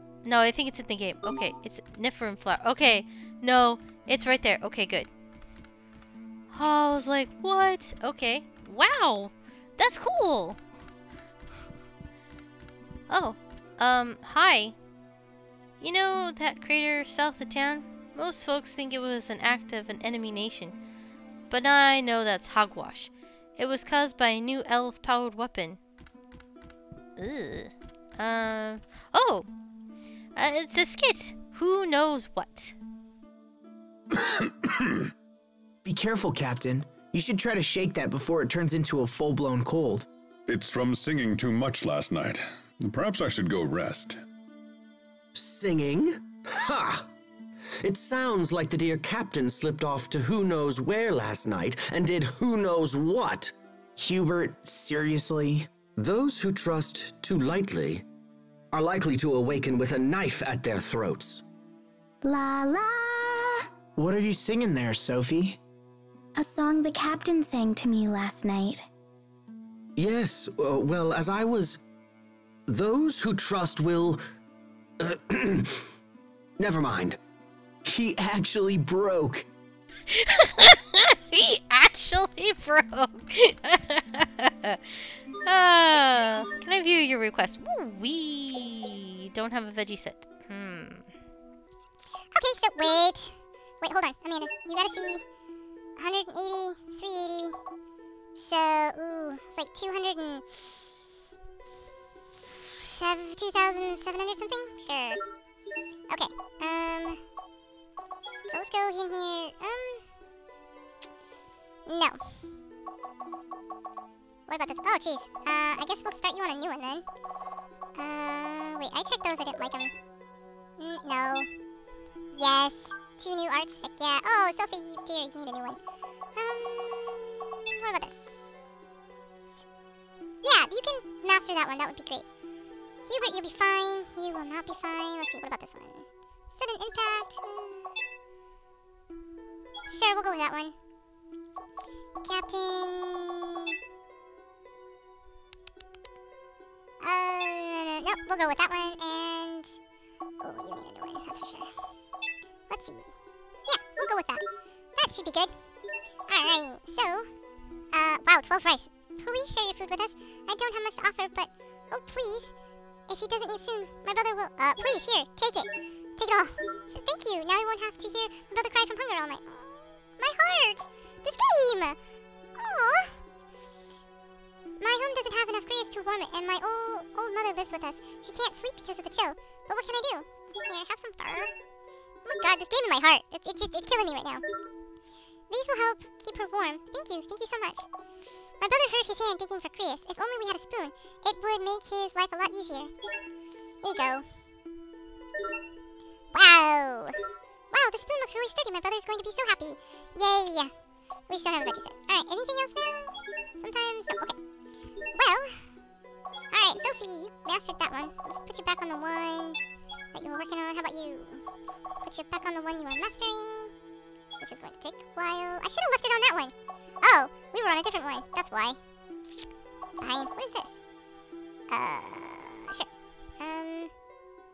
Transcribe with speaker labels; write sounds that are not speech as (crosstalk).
Speaker 1: no, I think it's in the game. Okay, it's Nifferin flower. Okay, no, it's right there. Okay, good. Oh, I was like, what? Okay. Wow, that's cool. Oh, um, hi. You know that crater south of town? Most folks think it was an act of an enemy nation. But I know that's hogwash. It was caused by a new eleth-powered weapon. Ugh. Uh, oh! Uh, it's a skit! Who knows what?
Speaker 2: Be careful, Captain. You should try to shake that before it turns into a full-blown cold.
Speaker 3: It's from singing too much last night. Perhaps I should go rest.
Speaker 4: Singing? Ha! It sounds like the dear captain slipped off to who knows where last night and did who knows what.
Speaker 2: Hubert, seriously?
Speaker 4: Those who trust too lightly are likely to awaken with a knife at their throats.
Speaker 5: La la!
Speaker 2: What are you singing there, Sophie?
Speaker 5: A song the captain sang to me last night.
Speaker 4: Yes, uh, well, as I was. Those who trust will. Uh, (clears throat) never mind.
Speaker 2: He actually broke. (laughs)
Speaker 1: he actually broke. (laughs) uh, can I view your request? Ooh, we don't have a veggie set. Hmm.
Speaker 6: Okay, so wait. Wait, hold on, Amanda. You gotta see 180, 380. So, ooh, it's like 200 and... 2,700 something? Sure. Okay, um... So let's go in here. Um... No. What about this? Oh, jeez. Uh, I guess we'll start you on a new one then. Uh, wait, I checked those, I didn't like them. Mm, no. Yes. Two new arts, heck yeah. Oh, Sophie, you dear, you need a new one. Um, what about this? Yeah, you can master that one, that would be great. Hubert, you'll be fine. You will not be fine. Let's see, what about this one? Sudden impact. Sure, we'll go with that one. Captain... Uh, no, we'll go with that one, and... Oh, you need a new one, that's for sure. Let's see. Should be good. Alright, so... Uh, wow, 12 rice. Please share your food with us. I don't have much to offer, but... Oh, please. If he doesn't eat soon, my brother will... Uh, please, here, take it. Take it all. Thank you. Now I won't have to hear my brother cry from hunger all night. My heart! This game! Aww. My home doesn't have enough grass to warm it, and my old old mother lives with us. She can't sleep because of the chill. But what can I do? Here, have some fur. Oh my god, this game in my heart. It, it's just, it's killing me right now. These will help keep her warm. Thank you, thank you so much. My brother hurt his hand digging for Cryas. If only we had a spoon, it would make his life a lot easier. Here you go. Wow! Wow, the spoon looks really sturdy. My brother's going to be so happy. Yay! We don't have a veggie set. Alright, anything else now? Sometimes? No, okay. Well, alright, Sophie, you mastered that one. Let's put you back on the one that you were working on. How about you? Put you back on the one you were mastering, which is going to take a while. I should have left it on that one. Oh, we were on a different one. That's why. Fine. What is this? Uh, sure. Um,